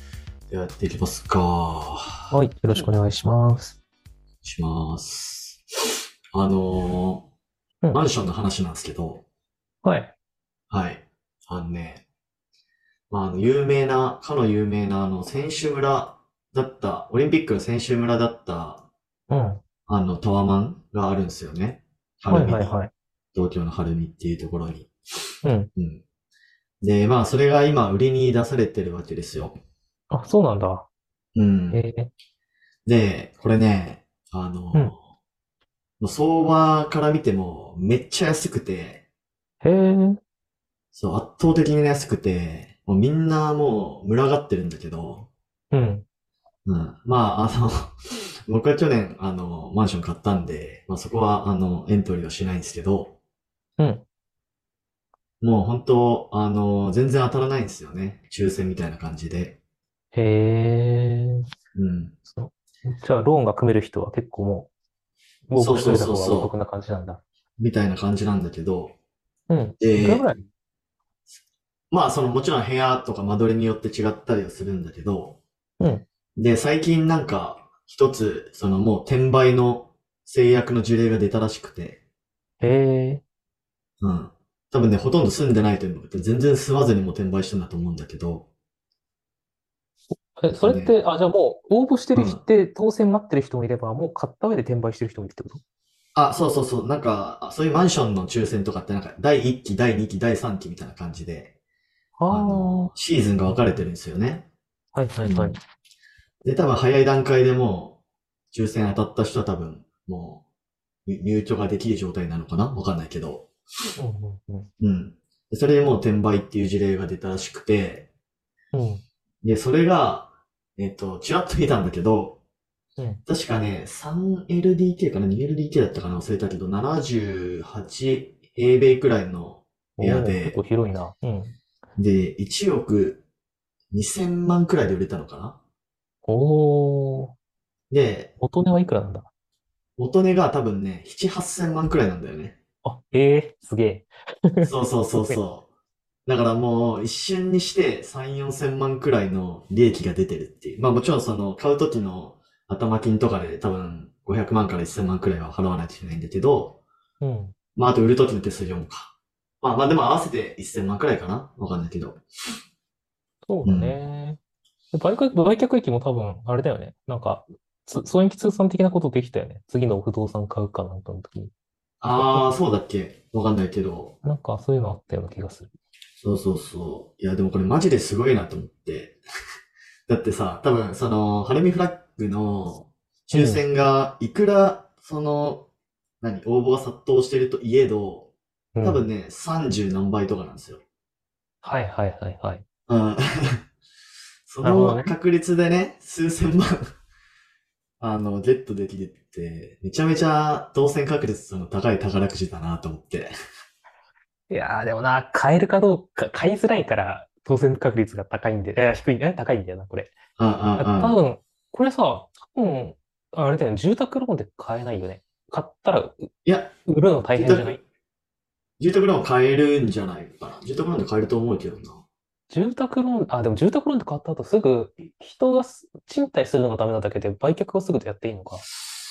では、やっていきますか。おはい、よろしくお願いします。願いします。あのうー、んマンションの話なんですけど、はい。はい。あのね、まあ、あの、有名な、かの有名な、あの、選手村だった、オリンピックの選手村だった、うん。はあの、タワマンがあるんですよね。い晴海はいはい。東京の晴海っていうところに。うん。うん。で、まあ、それが今、売りに出されてるわけですよ。あ、そうなんだ。うん。ええで、これね、あの、うんもう相場から見ても、めっちゃ安くて、へえ。そう、圧倒的に安くて、もうみんなもう、群がってるんだけど、うん。うん。まあ、あの、 僕は去年、あの、マンション買ったんで、まあそこは、あの、エントリーはしないんですけど、うん。もう本当、あの、全然当たらないんですよね。抽選みたいな感じで。へえ。うん。そう。じゃあ、ローンが組める人は結構もう、応募しといた方がお得な感じなんだ。みたいな感じなんだけど、うん。いくらでぐ、らいまあその、もちろん部屋とか間取りによって違ったりはするんだけど、うん。で、最近なんか、一つ、そのもう転売の制約の事例が出たらしくて、へえ。うん。多分ね、ほとんど住んでないというのが、全然住まずにも転売したんだと思うんだけど、え、それって、あ、じゃあもう、応募してる人って、当選待ってる人もいれば、もう買った上で転売してる人もいるってことあ、そうそうそう、なんか、あそういうマンションの抽選とかってなんか、第1期、第2期、第3期みたいな感じで、あの、シーズンが分かれてるんですよね。あー。はいはいはい。で、多分早い段階でもう、抽選当たった人は多分、もう、入入居ができる状態なのかなわかんないけど。うんうんうん。でそれでもう転売っていう事例が出たらしくて、うん。うん。で、それが、えっと、ちらっと見たんだけど、うん確かね、3LDK かな ?2LDK だったかな忘れたけど、78平米くらいの部屋でおー結構広いな。うん。で、1億2000万くらいで売れたのかなおー。で、元値はいくらなんだ元値が多分ね、7、8000万くらいなんだよね。あ、ええ、すげえ。そうそうそうそう。だからもう一瞬にして3、4000万くらいの利益が出てるっていう。まあもちろんその買う時の頭金とかで多分500万から1000万くらいは払わないといけないんだけど、うん。まああと売る時の手数料もか。まあまあでも合わせて1000万くらいかなわかんないけど。そうだね。売却、売却益も多分、あれだよね。なんか、つ損益通算的なことできたよね。次の不動産買うかなんかの時に。ああ、そうだっけわかんないけど。なんか、そういうのあったような気がする。そうそうそう。いや、でもこれマジですごいなと思って。 だってさ、多分、その、ハルミフラッグの抽選が、いくら、その、何、応募が殺到してるといえど、うん多分ね、30何倍とかなんですよ。はいはいはいはい。うん。 そなるほどのね確率でね、数千万、 あの、ゲットできるって、めちゃめちゃ当選確率の高い宝くじだなと思って。いやー、でもな、買えるかどうか、買いづらいから、当選確率が高いんで、えー低い、え、高いんだよな、これ。あああ、多ああ。分、これさ、多分、あれだよね、住宅ローンで買えないよね。買ったら、ういや、売るの大変じゃない住宅ローン買えるんじゃないかな。住宅ローンで買えると思うけどな。住宅ローン、あ、でも住宅ローンって買った後すぐ人がす賃貸するのがダメなだけで売却をすぐとやっていいのか。